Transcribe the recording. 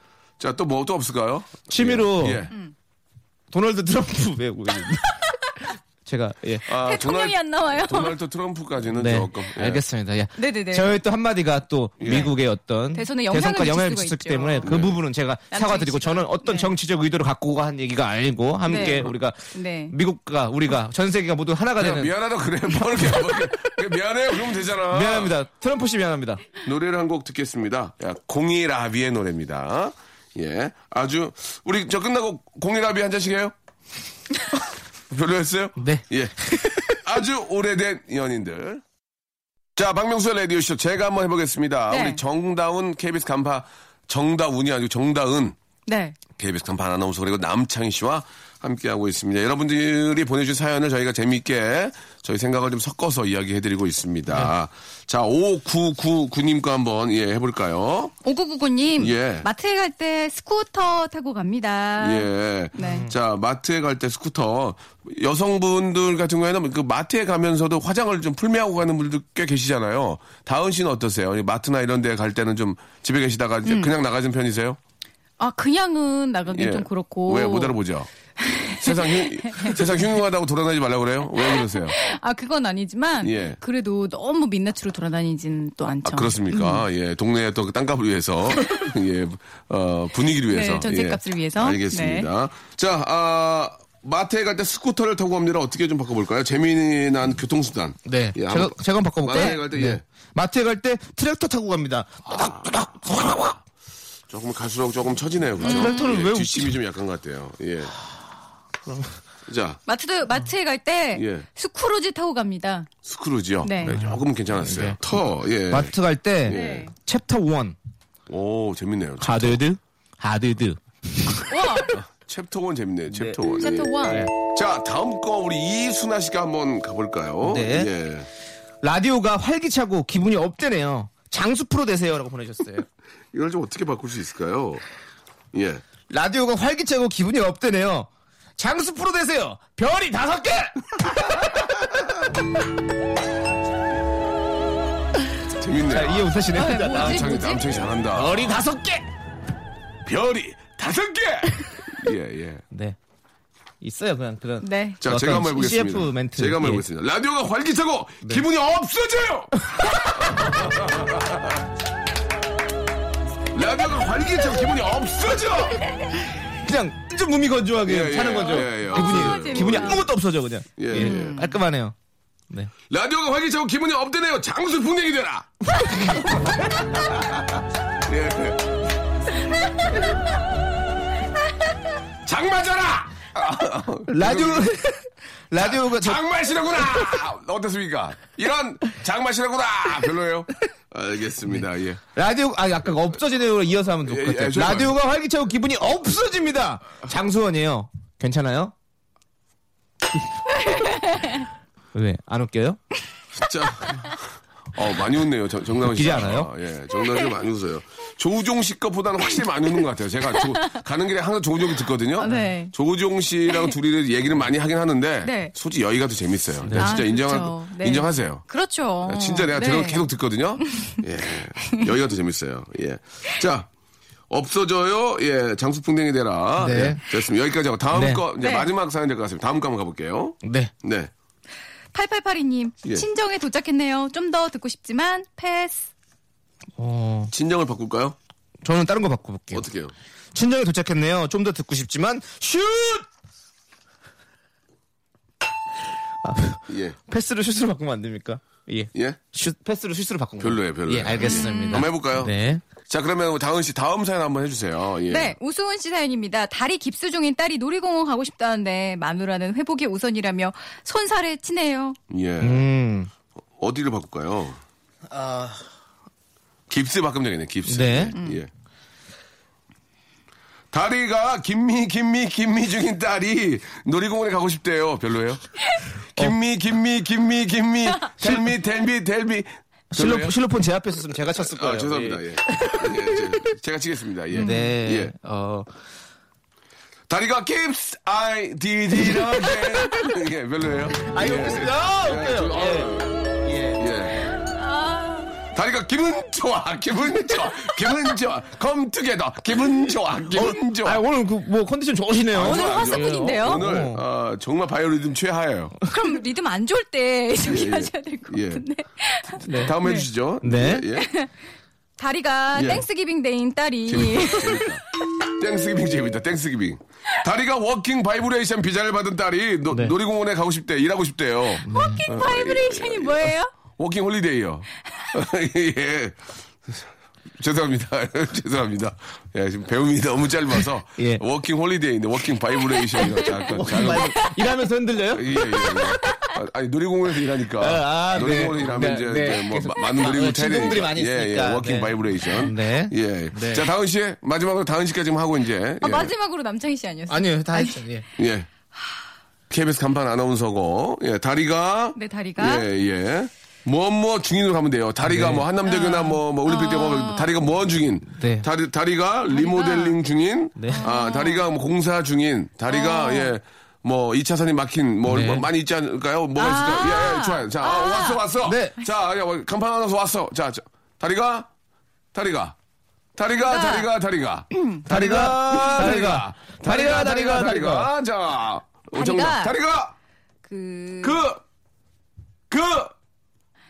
자, 또 뭐, 또 없을까요? 취미로 음. 예. 예. 도널드 트럼프 배우고 있는데. 제가 예. 아, 대통령이 도널- 안 나와요. 도널드 트럼프까지는 네, 조금. 예. 알겠습니다. 예. 네네네. 저희 또 한마디가 또 예. 미국의 어떤 대선에 영향을 대선까지 미칠 영향을 수가 있죠. 미쳤기 때문에 그 네. 부분은 제가 씨가. 사과드리고 저는 어떤 네. 정치적 의도를 갖고 한 얘기가 아니고 함께 네. 우리가 네. 미국과 우리가 전 세계가 모두 하나가 그냥 되는 네, 미안하다 그래. 뭐 이렇게 뭐 이렇게 미안해요. 그러면 되잖아. 미안합니다. 트럼프 씨 미안합니다. 노래를 한 곡 듣겠습니다. 야, 공일아비의 노래입니다. 예. 아주, 우리 저 끝나고 공일아비 한 잔씩 해요? 별로였어요? 네. 예. 아주 오래된 연인들. 자, 박명수의 라디오쇼. 제가 한번 해보겠습니다. 네. 우리 정다운 KBS 간파, 정다운이 아니고 정다은 네. KBS 간판 아나운서 그리고 남창희 씨와 함께하고 있습니다. 여러분들이 보내주신 사연을 저희가 재미있게 저희 생각을 좀 섞어서 이야기해드리고 있습니다. 자, 5999님과 한번 예, 해볼까요? 5999님. 예. 마트에 갈 때 스쿠터 타고 갑니다. 예. 네. 자, 마트에 갈 때 스쿠터. 여성분들 같은 경우에는 그 마트에 가면서도 화장을 좀 풀메하고 가는 분들도 꽤 계시잖아요. 다은 씨는 어떠세요? 이 마트나 이런 데 갈 때는 좀 집에 계시다가 이제 그냥 나가는 편이세요? 아, 그냥은 나가기 좀 그렇고. 예. 왜 못 알아보죠? 세상 흉, 세상 흉흉하다고 돌아다니지 말라고 그래요? 왜 그러세요? 아, 그건 아니지만. 예. 그래도 너무 민낯으로 돌아다니진 또 않죠. 음. 아, 그렇습니까? 예, 동네의 또그 땅값을 위해서, 예, 어, 분위기를 위해서. 네, 전셋값을 예, 위해서. 네. 알겠습니다. 자, 아, 마트에 갈 때 스쿠터를 타고 갑니다. 어떻게 좀 바꿔볼까요? 재미난 교통수단. 네. 예, 제가 아무- 제가 한번 바꿔볼까요? 네. 마트에 갈 때, 예. 마트에 갈 때 트랙터 타고 갑니다. 조금 갈수록 조금 처지네요. 그죠? 음. 예, 트랙터를 왜 뒷심이 좀 약한 것 같아요. 예. 자, 마트도 마트에 갈 때 예. 스쿠루지 타고 갑니다. 스크루지요. 네. 조금은 괜찮았어요. 터, 예. 네. 마트 갈 때 예. 챕터 1 오, 재밌네요. 하드드 하드드 챕터 1 재밌네요. 챕터 1. 챕터 원. 예. 자, 다음 거 우리 이순아 씨가 한번 가볼까요? 네. 예. 라디오가 활기차고 기분이 업되네요. 장수 프로 되세요라고 보내셨어요. 이걸 좀 어떻게 바꿀 수 있을까요? 예. 라디오가 활기차고 기분이 업되네요. 장수 프로 되세요. 별이 다섯 개. 재밌네. 요 아, 이해 못하시네요. 아, 아, 네, 뭐지? 남창이, 남창이 잘한다. 별이 다섯 개. 별이 다섯 개! 예, 예. 네. 있어요 그냥 그런. 네. 자, 어떤 제가 한번 해보겠습니다. CF 멘트. 제가 한번 예. 네. 해보겠습니다. 라디오가 활기차고 기분이 없어져요! 라디오가 활기차고 기분이 없어져! 그냥 좀 몸이 건조하게 예, 예, 사는 거죠. 예, 예. 기분이 없어져요. 기분이 아무것도 없어져 그냥. 예, 예, 예. 깔끔하네요. 네. 라디오가 활기차고 기분이 업되네요. 장수 풍뎅이 되라! 예. 장 맞아라! 라디오 라디오가 저- 장맛이라구나! 어땠습니까? 이런 장맛이라구나! 별로예요? 알겠습니다, 예. 라디오 아 약간 없어지네요 이어서 하면 좋을 예, 것 예, 같아요. 죄송합니다. 라디오가 활기차고 기분이 없어집니다. 장수원이에요. 괜찮아요? 왜 안 웃겨요? 진짜. 어, 많이 웃네요, 정- 정다은 씨. 웃기지 않아요? 아, 예, 정다은 씨 많이 웃어요. 조우종 씨 것보다는 확실히 많이 웃는 것 같아요. 제가 조- 가는 길에 항상 조우종이 듣거든요. 아, 네. 조우종 씨랑 둘이 얘기를 많이 하긴 하는데. 네. 솔직히 여기가 더 재밌어요. 내가 진짜 아, 인정하, 그렇죠. 네. 인정하세요. 아, 그렇죠. 진짜 내가 네. 들어 계속 듣거든요. 예. 여기가 더 재밌어요. 예. 자. 없어져요. 예. 장수풍뎅이 되라. 네. 예, 됐습니다. 여기까지 하고 다음 네. 거 이제 네. 마지막 사연 될 것 같습니다. 다음 거 한번 가볼게요. 네. 네. 8882님 예. 친정에 도착했네요. 좀 더 듣고 싶지만 패스. 어 친정을 바꿀까요? 저는 다른 거 바꿔볼게요. 어떻게 해요? 친정에 도착했네요. 좀 더 듣고 싶지만 슛 예. 패스를 슛으로 바꾸면 안 됩니까? 예. 예. 슛 패스를 슛으로 바꾼 거. 별로예요, 별로예요. 음. 예, 알겠습니다. 한번 해볼까요? 네. 자, 그러면 다은 씨 다음 사연 한번 해주세요. 예. 네, 우수훈 씨 사연입니다. 다리 깁스 중인 딸이 놀이공원 가고 싶다는데 마누라는 회복이 우선이라며 손살에 치네요. 예. 음. 어디를 바꿀까요? 깁스 바꾸면 되겠네, 깁스. 네. 예. 다리가 김미, 김미, 김미 중인 딸이 놀이공원에 가고 싶대요. 별로예요? 김미, 김미, 김미, 김미, 텔미, 텔미, 텔미. 실로 실로폰 제 앞에 있었으면 제가 쳤을 거예요. 아, 죄송합니다. 예. 예, 제- 제가 치겠습니다. 예. 예. 네. 예. 어 다리가 깁스, I did it again. 예, 별로예요? 아, 이거 웃습니다. 아, 예, 저- 웃겨요. 예. 예. 다리가 기분 좋아, 기분 좋아, 기분 좋아. 검투게더 기분 좋아, 기분 좋아. 아, 오늘 그 뭐 컨디션 좋으시네요. 아, 오늘 화사분인데요? 오늘 어. 아, 정말 바이오리듬 최하예요. 그럼 리듬 안 좋을 때 저기 예, 예. 하셔야 될 것 예. 같은데. 다음 해주시죠. 네. 예, 예. 다리가 예. 땡스기빙 데인 딸이 예. 재밌다. 재밌다. 땡스기빙 재밌다. 땡스기빙. 다리가 워킹 바이브레이션 비자를 받은 딸이 노- 네. 놀이공원에 가고 싶대. 일하고 싶대요. 예, 킹 바이브레이션이 뭐예요? 워킹 홀리데이요. 예. 죄송합니다. 죄송합니다. 예, 지금 배움이 너무 짧아서 예. 워킹 홀리데이인데 워킹 바이브레이션이라고 잠깐 잠깐 일하면서 흔들려요? 예, 예, 예. 아, 아니 놀이공원에서 일하니까 아, 아, 놀이공원에서 네. 일하면 네, 이제 네. 네, 뭐 계속 마- 많은 놀이공원 어, 진동들이 예, 많이 예, 있으니까. 워킹 네. 바이브레이션. 네. 예. 네. 자 다은 씨 마지막으로 다은 씨까지 지금 하고 이제. 아, 예. 마지막으로 남창희 씨 아니었어요? 아니요, 다 했죠. 예. 예. KBS 간판 아나운서고 예 다리가 네, 다리가. 예 예. 뭐뭐 중인으로 가면 돼요. 다리가 뭐 한남대교나 뭐뭐 올림픽 대고 다리가 뭐 중인. 네. 다리 다리가 리모델링 중인. 네. 아 다리가 뭐 공사 중인. 다리가 예. 뭐 2차선이 막힌 뭐, 네. 뭐 많이 있지 않을까요? 뭐가 있을까요? 예, 예, 좋아요. 자, 아, 왔어, 왔어. 네. 자, 야, 뭐, 간판 하나서 왔어. 자, 자, 다리가, 다리가, 다리가, 다리가, 다리가, 네. 음. 다리가, 다리가, 다리가, 다리가, 다리가, 자, 어, 정답. 다리가, 그, 그, 그,